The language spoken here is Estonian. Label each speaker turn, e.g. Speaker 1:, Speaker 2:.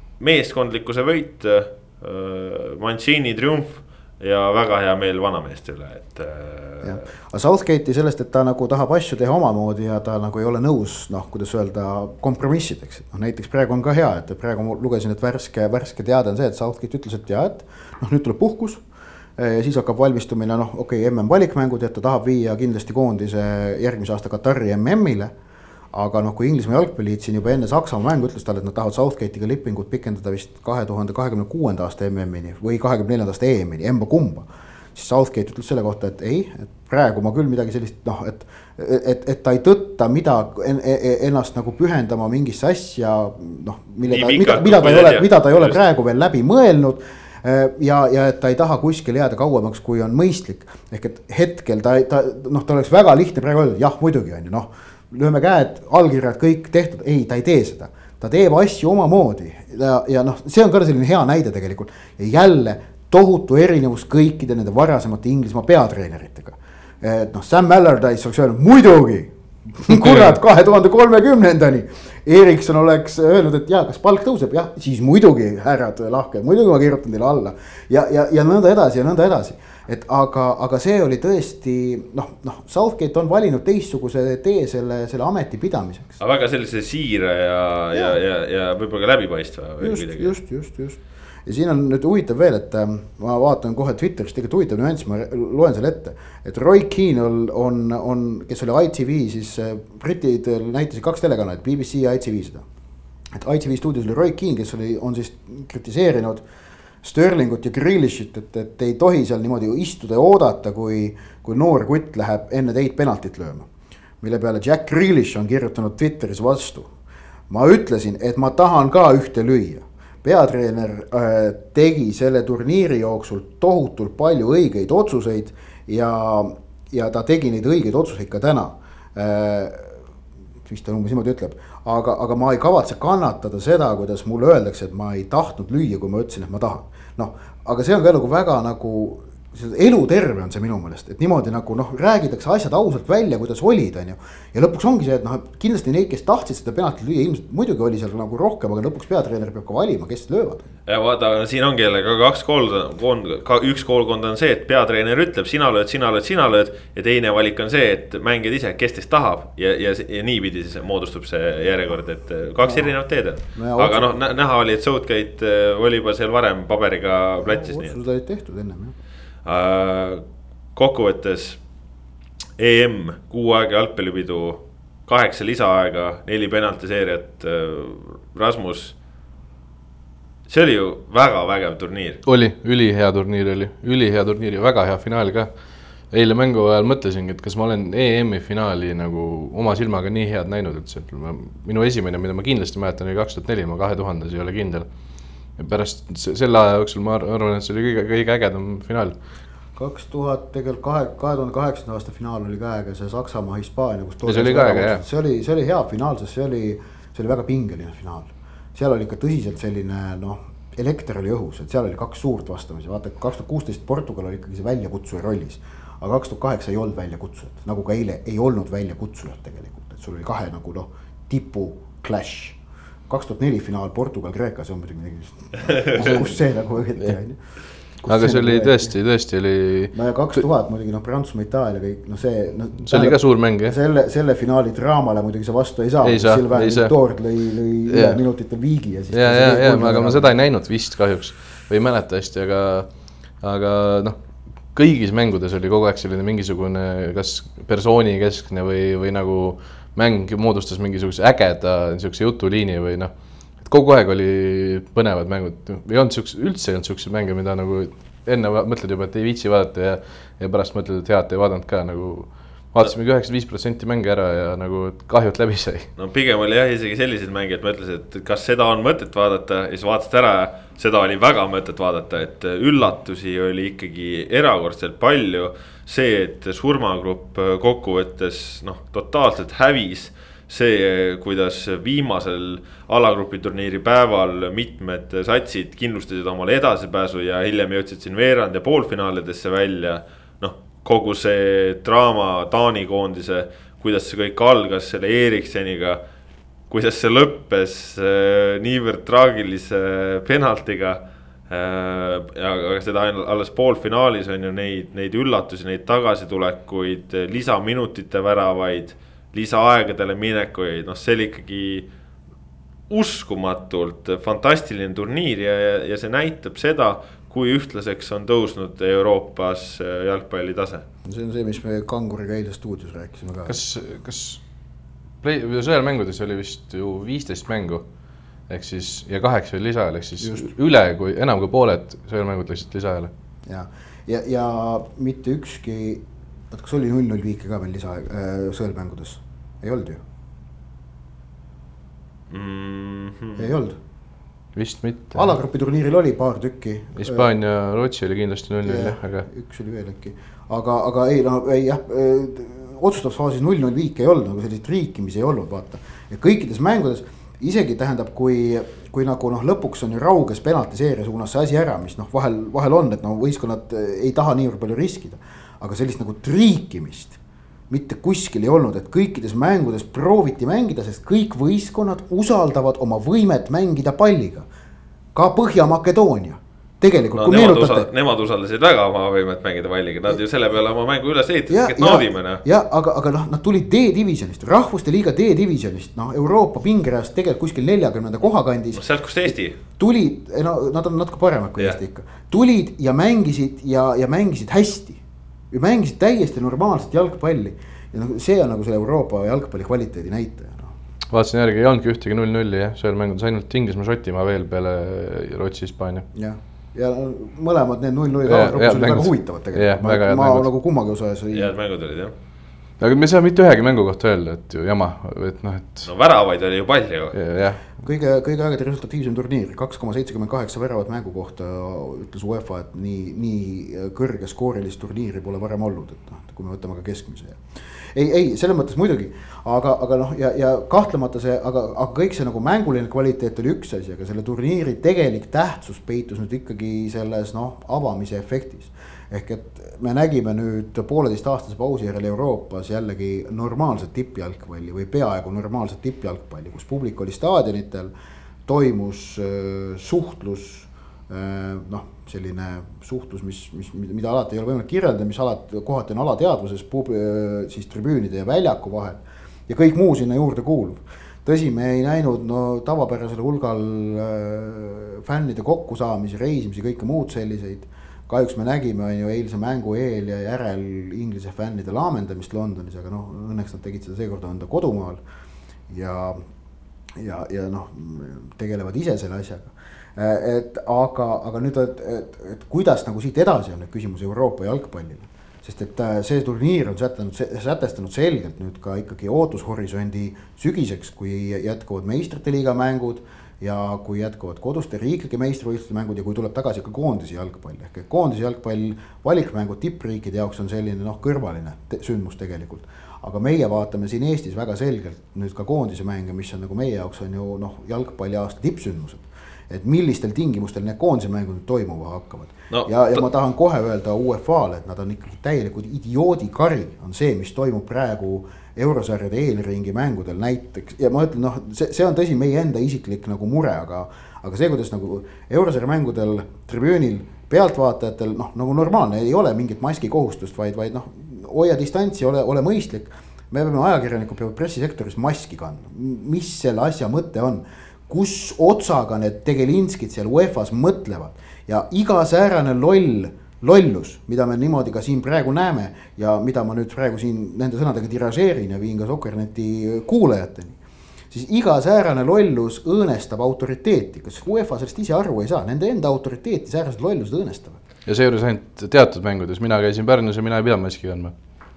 Speaker 1: meeskondlikkuse võit äh,, Mancini triumf ja väga hea meel vanameeste üle, et
Speaker 2: äh.... aga Southgate'i sellest, et ta nagu tahab asju teha omamoodi ja ta nagu ei ole nõus, noh, kuidas öelda, kompromissideks, noh, näiteks praegu on ka hea, et praegu ma lugesin, et värske, värske teade on see, et Southgate ütles, et ja, et noh, nüüd tuleb puhkus siis hakkab valmistumine, noh, okei okay,, mm valikmängud, et ta tahab viia kindlasti koondise järgmise aasta Katari MM-ile. aga noh, kui Inglismaa jalgpalliliit siin juba enne Saksamaa mängu ütles talle, et nad tahavad Southgate'iga lepingut pikendada vist kahe tuhande kahekümne kuuenda aasta MM-ini või kahekümne neljanda aasta EM-ini, emba-kumba. siis Southgate ütles selle kohta, et ei, et praegu ma küll midagi sellist noh, et, et, et ta ei tõtta mida en, en, ennast nagu pühendama mingisse asja noh, mille ta, mida, mida ta ei ole, mida ta ei ole praegu veel läbi mõelnud Äh, ja, ja et ta ei taha kuskil jääda kauemaks, kui on mõistlik. ehk et hetkel ta, ta noh, ta oleks väga lihtne praegu öelda, jah, muidugi on ju noh. lööme käed, allkirjad kõik tehtud, ei, ta ei tee seda. ta teeb asju omamoodi ja, ja noh, see on ka selline hea näide tegelikult. ja jälle tohutu erinevus kõikide nende varasemate Inglismaa peatreeneritega. et noh, Sam Allardyce oleks öelnud muidugi kurat, kahe tuhande kolmekümnendani. Erikson oleks öelnud, et jaa, kas palk tõuseb, jah, siis muidugi, härrad lahked, muidugi ma kirjutan teile alla. ja, ja, ja nõnda edasi ja nõnda edasi. et aga, aga see oli tõesti noh, noh, Southgate on valinud teistsuguse tee selle, selle ameti pidamiseks.
Speaker 1: aga väga sellise siire ja, ja, ja, ja, ja võib-olla ka läbipaistva.
Speaker 2: just, just, just, just ja siin on nüüd huvitav veel, et äh, ma vaatan kohe Twitteris tegelikult huvitav nüanss, ma loen selle ette. et Roy Keane on, on, on, kes oli ITV siis äh, britid näitasid kaks telekanalit, BBC ja ITV seda. et ITV stuudios oli Roy Keane, kes oli, on siis kritiseerinud Sterlingut ja Grealishit, et, et ei tohi seal niimoodi istuda ja oodata, kui, kui noor kutt läheb enne teid penaltit lööma. mille peale Jack Grealish on kirjutanud Twitteris vastu. ma ütlesin, et ma tahan ka ühte lüüa peatreener äh, tegi selle turniiri jooksul tohutult palju õigeid otsuseid ja, ja ta tegi neid õigeid otsuseid ka täna äh, vist ta umbes niimoodi ütleb, aga, aga ma ei kavatse kannatada seda, kuidas mulle öeldakse, et ma ei tahtnud lüüa, kui ma ütlesin, et ma tahan. noh, aga see on ka nagu väga nagu eluterve on see minu meelest, et niimoodi nagu noh, räägitakse asjad ausalt välja, kuidas olid, on ju. ja lõpuks ongi see, et noh, kindlasti neid, kes tahtsid seda penaltit lüüa, ilmselt muidugi oli seal nagu rohkem, aga lõpuks peatreener peab ka valima, kes löövad.
Speaker 1: ja vaata, siin ongi jälle ka kaks koolkonda, ka üks koolkond on see, et peatreener ütleb, sina lööd, sina lööd, sina lööd. ja teine valik on see, et mängijad ise, kes teist tahab ja, ja, ja niipidi siis moodustub see järjekord, et kaks no. erinevat teed on no,. aga noh, näha oli, et Southgate äh, oli juba seal varem paberiga platsis
Speaker 2: no,. otsused olid tehtud ennem jah
Speaker 1: Äh, kokkuvõttes EM, kuu aega jalgpallipidu, kaheksa lisaaega, neli penaltiseeriat, äh, Rasmus. see oli ju väga vägev turniir.
Speaker 3: oli, ülihea turniir oli, ülihea turniir ja väga hea finaal ka. eile mängu ajal mõtlesingi, et kas ma olen EM-i finaali nagu oma silmaga nii head näinud, et see minu esimene, mida ma kindlasti mäletan, oli kaks tuhat neli, ma kahe tuhandes ei ole kindel pärast selle aja jooksul ma arvan, et see oli kõige, kõige ägedam finaal.
Speaker 2: kaks tuhat tegelikult kahe, kahe tuhande kaheksanda aasta finaal oli ka äge, see Saksamaa, Hispaania, kus.
Speaker 3: see oli ka äge jah.
Speaker 2: see oli, see oli hea finaal, sest see oli, see oli väga pingeline finaal. seal oli ikka tõsiselt selline noh, elekter oli õhus, et seal oli kaks suurt vastamisi, vaata kaks tuhat kuusteist Portugal oli ikkagi see väljakutsuja rollis. aga kaks tuhat kaheksa ei olnud väljakutsujat, nagu ka eile ei olnud väljakutsujat tegelikult, et sul oli kahe nagu noh, tipu clash kaks tuhat neli finaal Portugal-Kreeka, see on muidugi midagi, kus see nagu õieti on ju
Speaker 3: aga see oli nagu tõesti, tõesti oli.
Speaker 2: no ja kaks tuhat muidugi noh, Prantsusmaa, Itaalia kõik noh, see no,.
Speaker 3: see oli ka suur mäng jah.
Speaker 2: selle, selle finaali draamale muidugi sa vastu ei saa. Silver Victor lõi, lõi üle minutitel viigi
Speaker 3: ja siis. ja, ja, ja, aga ma seda ei näinud vist kahjuks või ei mäleta hästi, aga, aga noh. kõigis mängudes oli kogu aeg selline mingisugune, kas persooni keskne või, või nagu mäng moodustas mingisuguse ägeda niisuguse jutuliini või noh, et kogu aeg oli põnevad mängud, ei olnud siukse, üldse ei olnud siukseid mänge, mida nagu enne mõtled juba, et ei viitsi vaadata ja, ja pärast mõtled, et hea, et ei vaadanud ka nagu vaatasimegi üheksakümmend viis protsenti mänge ära ja nagu kahjult läbi sai.
Speaker 1: no pigem oli jah, isegi selliseid mänge, et mõtlesin, et kas seda on mõtet vaadata ja siis vaatasid ära. seda oli väga mõtet vaadata, et üllatusi oli ikkagi erakordselt palju. See, et surmagrupp kokkuvõttes noh, totaalselt hävis see, kuidas viimasel alagrupi turniiri päeval mitmed satsid kindlustasid omale edasipääsu ja hiljem jõudsid siin veerand ja poolfinaalidesse välja kogu see draama Taani koondise, kuidas see kõik algas selle Erikseniga. kuidas see lõppes äh, niivõrd traagilise penaltiga äh,. Aga seda alles poolfinaalis on ju neid, neid üllatusi, neid tagasitulekuid, lisaminutite väravaid, lisaaegadele minekuid, noh, see oli ikkagi uskumatult fantastiline turniir ja, ja, ja see näitab seda kui ühtlaseks on tõusnud Euroopas äh, jalgpalli tase.
Speaker 2: see on see, mis me Kanguriga eile stuudios rääkisime ka.
Speaker 3: kas, kas play, sõelmängudes oli vist ju viisteist mängu ehk siis ja kaheksa oli lisaajal, ehk siis Just. üle kui enam kui pooled sõelmängud läksid lisaajale.
Speaker 2: ja, ja, ja mitte ükski, oota, kas oli null-null viike ka veel lisaaeg äh, sõelmängudes, ei olnud ju
Speaker 3: mm?
Speaker 2: -hmm. ei olnud
Speaker 3: vist mitte.
Speaker 2: alagrupi turniiril oli paar tükki.
Speaker 3: Hispaania, Rootsi oli kindlasti null-null jah, aga.
Speaker 2: üks oli veel äkki, aga, aga ei no ei jah äh,, otsustavas faasis null-null viik ei olnud nagu sellist riikimisi ei olnud, vaata. ja kõikides mängudes isegi tähendab, kui, kui nagu noh, lõpuks on ju rauges penaltiseeria suunas see asi ära, mis noh, vahel, vahel on, et no võistkonnad ei taha niivõrd palju riskida. aga sellist nagu triikimist mitte kuskil ei olnud, et kõikides mängudes prooviti mängida, sest kõik võistkonnad usaldavad oma võimet mängida palliga. ka Põhja-Makedoonia, tegelikult
Speaker 1: no,. Nemad, usa, nemad usaldasid väga oma võimet mängida palliga, nad ju selle peale oma mängu üles ehitasid, et naudime noh.
Speaker 2: ja aga, aga noh, nad tulid D-divisjonist, rahvuste liiga D-divisjonist, noh Euroopa pingereast tegelikult kuskil neljakümnenda koha kandis
Speaker 1: no,. sealt, kust Eesti.
Speaker 2: tulid, no nad on natuke paremad kui ja. Eesti ikka, tulid ja mängisid ja, ja mängisid hästi ja mängisid täiesti normaalset jalgpalli. ja noh, see on nagu selle Euroopa jalgpalli kvaliteedi näitaja no..
Speaker 3: vaatasin järgi, ei olnudki ühtegi null-nulli jah, seal mängudes ainult Inglismaa, Šotimaa veel peale Rootsi, Hispaania.
Speaker 2: jah, ja mõlemad need null-nulli kaotused olid väga huvitavad tegelikult, ma, ma nagu kummagi osas
Speaker 1: ei. head mängud olid jah
Speaker 3: aga me ei saa mitte ühegi mängu kohta öelda, et ju jama, et noh, et.
Speaker 1: no väravaid oli ju palju.
Speaker 3: jah,
Speaker 2: kõige, kõige aegade resultatiivsem turniir, kaks koma seitsekümmend kaheksa väravat mängu kohta, ütles UEFA, et nii, nii kõrgeskoorilist turniiri pole varem olnud, et noh, kui me võtame ka keskmise ei, ei selles mõttes muidugi, aga, aga noh, ja, ja kahtlemata see, aga, aga kõik see nagu mänguline kvaliteet oli üks asi, aga selle turniiri tegelik tähtsus peitus nüüd ikkagi selles noh, avamise efektis ehk et me nägime nüüd pooleteistaastase pausi järel Euroopas jällegi normaalset tippjalgpalli või peaaegu normaalset tippjalgpalli, kus publik oli staadionitel. toimus äh, suhtlus äh, noh, selline suhtlus, mis, mis, mida alati ei ole võimalik kirjeldada, mis alati kohati on alateadvuses pub, äh, siis tribüünide ja väljaku vahel. ja kõik muu sinna juurde kuuluv tõsi, me ei näinud no tavapärasel hulgal fännide kokkusaamisi, reisimisi, kõike muud selliseid kahjuks me nägime, on ju, eilse mängu eel ja järel Inglise fännide laamendamist Londonis, aga noh, õnneks nad tegid seda seekord enda kodumaal. ja, ja, ja noh, tegelevad ise selle asjaga. et aga, aga nüüd, et, et, et kuidas nagu siit edasi on nüüd küsimus Euroopa jalgpallile. sest et äh, see turniir on sätestanud, sätestanud selgelt nüüd ka ikkagi ootushorisondi sügiseks, kui jätkuvad meistrite liiga mängud ja kui jätkuvad koduste riiklike meistrivõistluste mängud ja kui tuleb tagasi ka koondise jalgpall ehk et koondise jalgpall, valikmängud tippriikide jaoks on selline noh, kõrvaline te sündmus tegelikult. aga meie vaatame siin Eestis väga selgelt nüüd ka koondise mänge, mis on nagu meie jaoks on ju noh, jalgpalliaasta tippsündmused. et millistel tingimustel need koondise mängud toimuma hakkavad no,. ja, ja ma tahan kohe öelda UEFA-le, et nad on ikkagi täielikult idioodikari on see, mis toimub praegu eurosarjade eelringi mängudel näiteks ja ma ütlen, noh, see, see on tõsi, meie enda isiklik nagu mure, aga. aga see, kuidas nagu eurosarja mängudel tribüünil pealtvaatajatel noh, nagu normaalne, ei ole mingit maskikohustust, vaid, vaid noh, hoia distantsi, ole, ole mõistlik. me peame, ajakirjanikud peavad pressisektoris maski kandma, mis selle asja mõte on kus otsaga need tegelinskid seal UEFA-s mõtlevad ja iga säärane loll lollus, mida me niimoodi ka siin praegu näeme ja mida ma nüüd praegu siin nende sõnadega tiražeerin ja viin ka Sokkerneti kuulajateni. siis iga säärane lollus õõnestab autoriteeti, kas UEFA sellest ise aru ei saa, nende enda autoriteeti säärased lollused õõnestavad.
Speaker 3: ja seejuures ainult teatud mängudes, mina käisin Pärnus ja mina ei pidanud maski kandma.